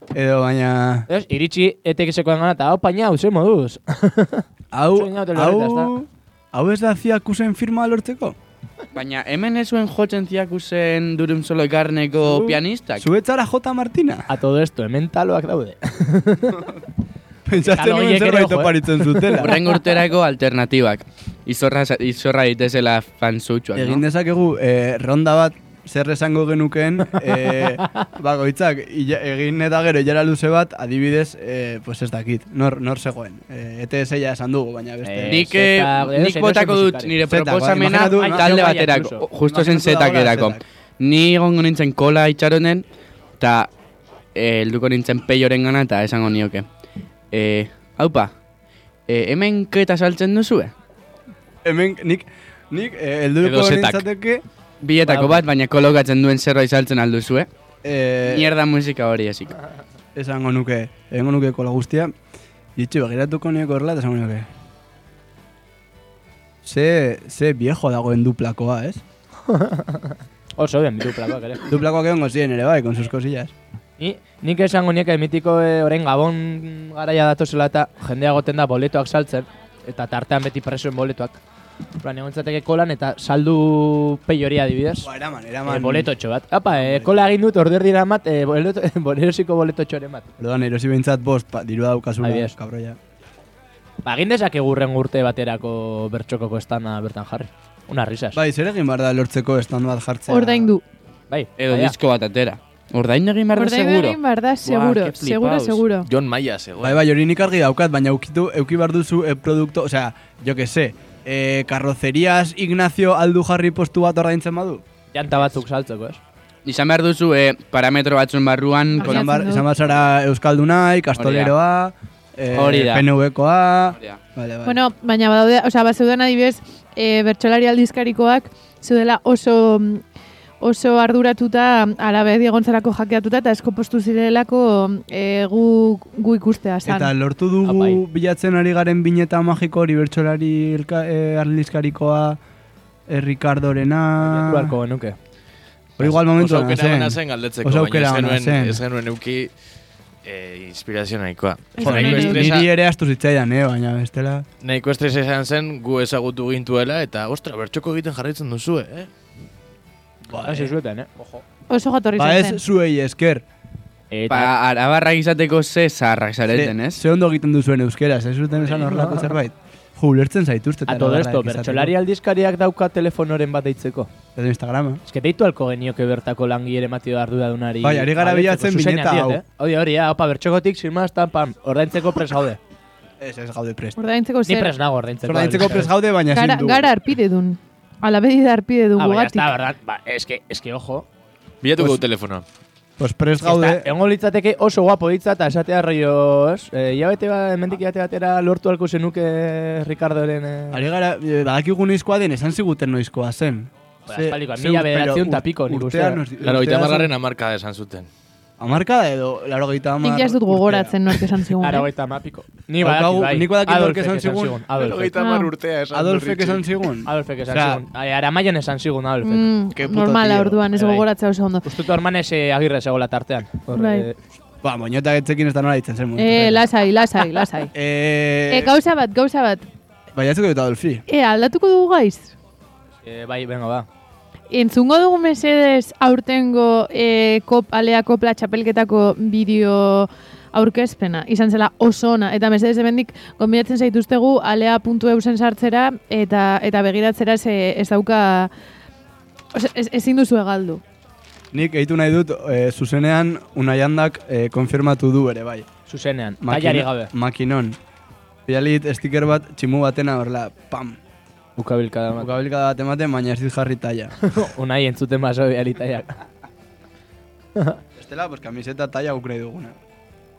Edo baina, Ez, iritsi etekisekoan gana eta hau paina hau zen moduz. hau, Oso oinatu lorreta, hau, hau ez da ziakusen firma lortzeko? Baina hemen ez zuen jotzen ziakusen durum solo garneko Zu- pianistak. Zuetzara J. Martina. A todo esto, hemen taloak daude. Pentsatzen Talo nuen horiek ere, zerbait ojo, eh. oparitzen zutela. Horren urterako alternatibak. Izorra, izorra ditezela fanzutxuak, no? Egin dezakegu eh, ronda bat zer esango genukeen eh, bagoitzak ila- egin eta gero ilara luze bat adibidez eh, pues ez dakit nor, nor zegoen eh, ETS ja esan dugu baina beste Eh, Nik, eh, Zeta, edo nik zein botako oso dut musikari. nire Zetakoa, proposamena imaginatu, no? talde Imaginatu baterako, dagoela justo zen zetakerako. Ni egongo nintzen kola itxaronen, eta eh, helduko nintzen peioren gana, eta esango nioke. Eh, haupa, eh, hemen keta saltzen duzue? hemen nik nik eh, Edo helduko zetak. nintzateke Bietako bat, baina kolokatzen duen zerbait saltzen alduzue. Ba, eh, Ah, Mierda musika hori esik. esango nuke esango nuke kola guztia itxu begiratuko nieko horrela eta esango nuke ze, ze viejo dagoen duplakoa ez Oso ben, bitu plakoak ere. duplakoak egon ziren ere bai con sus cosillas Ni, nik esango nieke mitiko eh, orain gabon garaia datozela eta jendea goten da boletoak saltzen. Eta tartean beti presoen boletoak. Plan, egon zateke kolan eta saldu pei hori adibidez. Ba, eraman, Eh, eraman. boletotxo bat. Apa, eh, kola egin dut order dira mat, eh, boleto, bolerosiko boletotxoren bat. Orduan, erosi behintzat bost, pa, dirua Bai, daukazula, Adibidez. kabroia. Ba, egin dezakegu hurrengo urte baterako bertxokoko estana bertan jarri. Una risas. Bai, zer egin behar da lortzeko estan bat jartzea. ordaindu. Bai, ah, Edo baina. disko bat atera. Ordain egin behar da Ordaindu seguro. egin behar da, seguro, ke seguro, flipaos. seguro. John Maia zegoen. Bai, bai, hori nik argi daukat, baina ukitu, euki behar duzu eh, produkto, osea, jo que se, eh, karrocerias Ignacio aldu jarri postu bat ordaintzen badu? Janta batzuk saltzeko, ez? Izan behar duzu eh, parametro batzun barruan, Ah, kon... Abiatzen Esan bar, du. esan bazara Euskaldunai, Kastoleroa, eh, Hori da. PNV-koa... Hori da. Vale, vale. Bueno, baina badaude, osea, bazeuden adibidez, e, bertsolari aldizkarikoak zeudela oso mm, oso arduratuta alabe diegontzarako jakeatuta eta eskopostu zirelako e, gu, gu ikustea zan. Eta lortu dugu Apai. bilatzen ari garen bineta magiko hori bertsolari elka, eh, arlizkarikoa, eh, Ricardorena... Ah. Beharko genuke. Hori igual momentu Oso dena aukera zen. ona zen galdetzeko, Oso baina aukera ez ona zen. genuen, ez genuen euki eh, inspirazio nahikoa. Ez Nahiko genuen. estresa- Niri ere astu zitzaidan, eh, baina bestela... Nahiko estresa izan zen, gu ezagutu gintuela, eta ostra, bertxoko egiten jarraitzen duzu, eh? Bai. Hasi zuetan, eh? Oso jatorri Ba izan ez zen. zuei esker. Eta, Ba, arabarrak izateko ze zaharrak zareten, Ze- ez? Ze ondo egiten duzuen euskeraz, ez zuten esan horrelako zerbait. Jo, ulertzen zaituzte. a todo esto, bertxolari aldizkariak dauka telefonoren bat deitzeko. Edo Instagrama. Ez que deitu alko genioke bertako langile matio ardura dunari. Bai, ari gara bilatzen bineta hau. eh? Hori, hori, ah, hau, pa, bertxokotik, sirma, estan, pam, ordaintzeko pres gaude. Ez, ez gaude prest. Ordaintzeko Ni zer. pres nago ordaintzeko. Zordaintzeko prest gaude, baina ezin Gara, dugu. gara arpide dun. Ala bedi da arpide du Ah, baina, ez gugatik. da, verdad, ba, es que, es que, ojo, Bilatuko du telefonoa. Pues prest Gaude. gaude, Eta, egongo litzateke oso guapo hitza eta esatea rollo, ez? Eh, Iabete bat, hemendik iabete batera lortu alko zenuke Ricardoren... Eh, Ari gara, e, badakigu noizkoa den, esan ziguten noizkoa zen. Ba, aspaldikoa, mila bederatziun ta piko nik uste. Claro, oita margarren amarka esan zuten. Amarka edo, laro gaita amar. Nik ja ez dut gogoratzen nork esan zigun. Ara eh? goita mapiko. Ni Daukagu- badakit, bai. nik badakit nork esan zigun. Adolfek. hamar urtea esan Adolfek esan zigun. Adolfek esan Osea, zigun. Ai, Aramaian esan zigun Adolfek. Mm. Mm, Ke puto normala tío. orduan, ez Bai. gogoratzea oso ondo. Ustutu hermanes eh, agirre zegoela tartean. Hor, Bai. eh, Ba, moñeta etzekin ez da nola ditzen zen. momentu Eh, horretan. lasai, lasai, lasai. Eh, Eh, gauza bat, gauza bat. Baiatzeko dut Adolfi. Eh, aldatuko dugu gaiz? eh, bai, venga, ba. Entzungo dugu mesedez aurtengo eh, kop, alea kopla txapelketako bideo aurkezpena. Izan zela oso ona. Eta mesedez hemendik gonbidatzen zaituztegu alea.eusen sartzera eta, eta begiratzera ze ez dauka... Ose, ez, ezin duzu egaldu. Nik egitu nahi dut, eh, zuzenean, unai handak eh, konfirmatu du ere, bai. Zuzenean. Makino- Taiari gabe. Makinon. Bialit sticker bat tximu batena horrela, pam. Bukabilka da mat. Bukabilka bat ematen, baina ez dit jarri taia. Unai entzuten baso bialitaiak. Estela, pues kamiseta taia guk nahi duguna.